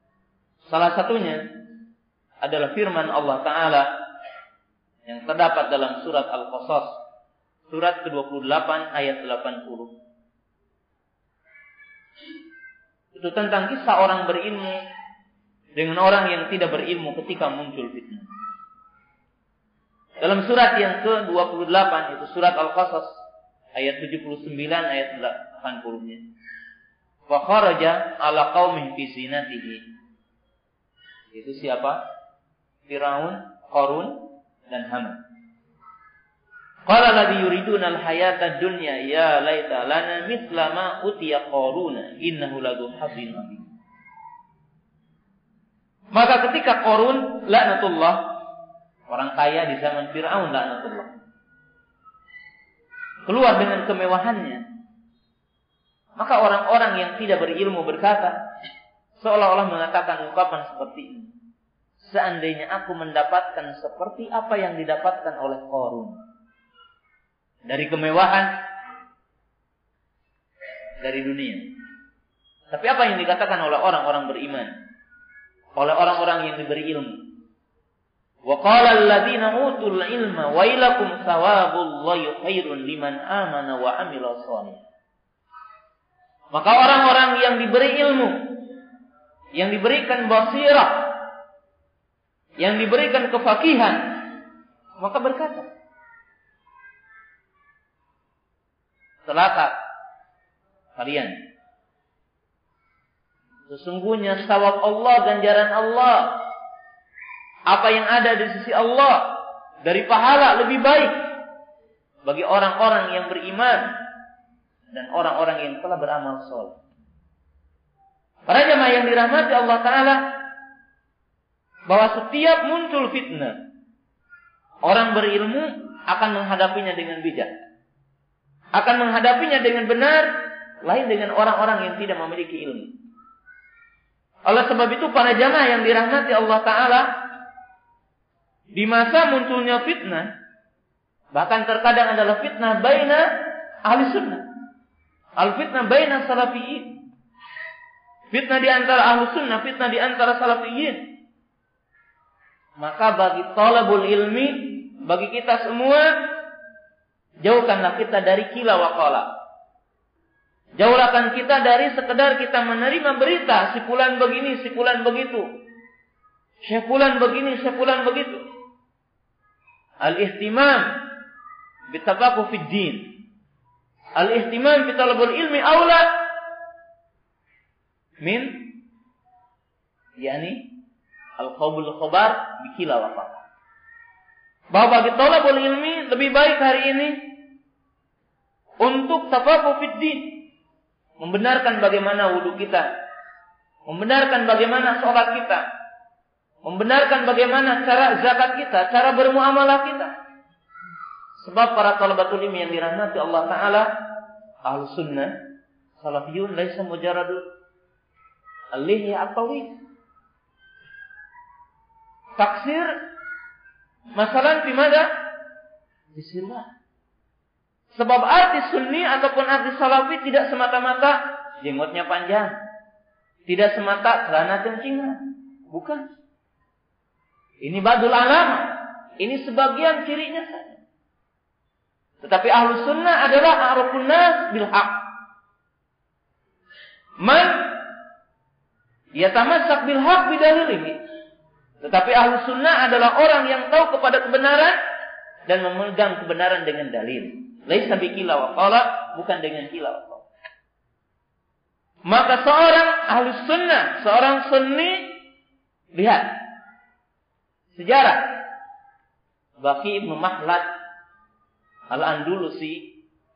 Salah satunya adalah firman Allah Ta'ala yang terdapat dalam surat Al-Qasas. Surat ke-28 ayat 80. Itu tentang kisah orang berilmu dengan orang yang tidak berilmu ketika muncul fitnah. Dalam surat yang ke-28 itu surat Al-Qasas ayat 79 ayat 80-nya. Wa kharaja ala qaumin fi zinatihi. Itu siapa? Firaun, Qarun dan Haman. Qala ladzi yuriduna al-hayata dunya ya laita lana mithla ma utiya Qaruna innahu ladu hazzin Maka ketika Qarun laknatullah Orang kaya di zaman Fir'aun laknatullah. Keluar dengan kemewahannya. Maka orang-orang yang tidak berilmu berkata, seolah-olah mengatakan ungkapan seperti ini. Seandainya aku mendapatkan seperti apa yang didapatkan oleh Korun. Dari kemewahan dari dunia. Tapi apa yang dikatakan oleh orang-orang beriman? Oleh orang-orang yang diberi ilmu. Wa qala alladziina utul ilma wailakum thawabullahi khairun liman amana wa amila. Maka orang-orang yang diberi ilmu, yang diberikan basirah, yang diberikan kefakihan, maka berkata, Selasa kalian. Sesungguhnya sawab Allah, ganjaran Allah apa yang ada di sisi Allah dari pahala lebih baik bagi orang-orang yang beriman dan orang-orang yang telah beramal soleh. Para jemaah yang dirahmati Allah Taala, bahwa setiap muncul fitnah, orang berilmu akan menghadapinya dengan bijak, akan menghadapinya dengan benar, lain dengan orang-orang yang tidak memiliki ilmu. Oleh sebab itu para jamaah yang dirahmati Allah Taala di masa munculnya fitnah, bahkan terkadang adalah fitnah baina ahli sunnah. Al fitnah baina salafiyin. Fitnah di antara ahli sunnah, fitnah di antara salafiyin. Maka bagi talabul ilmi, bagi kita semua, jauhkanlah kita dari kila wakala. Jauhkan kita dari sekedar kita menerima berita, si fulan begini, si fulan begitu. Syefulan begini, syefulan begitu. Al-ihtimam bitafaqu fid din. Al-ihtimam bi talabul ilmi aula min yani al-qabul khabar bikila wa Bahwa bagi talabul ilmi lebih baik hari ini untuk tafaqu fid din. Membenarkan bagaimana wudhu kita. Membenarkan bagaimana sholat kita Membenarkan bagaimana cara zakat kita, cara bermuamalah kita. Sebab para talabatul ilmi yang dirahmati Allah Ta'ala, ahlu sunnah, salafiyun, laisa mujaradu alihi atawi. Taksir, masalah di mana? Di Sebab arti sunni ataupun arti salafi tidak semata-mata jenggotnya panjang. Tidak semata celana kencingan. Bukan. Ini badul alama. Ini sebagian cirinya saja. Tetapi ahlu sunnah adalah arafun nas bil haq. Man yatamassak bil haq bidalilihi. Tetapi ahlu sunnah adalah orang yang tahu kepada kebenaran dan memegang kebenaran dengan dalil. Laisa bikila wa bukan dengan kila wa. Maka seorang ahlu sunnah, seorang sunni, lihat sejarah Baki Ibnu Mahlad Al-Andulusi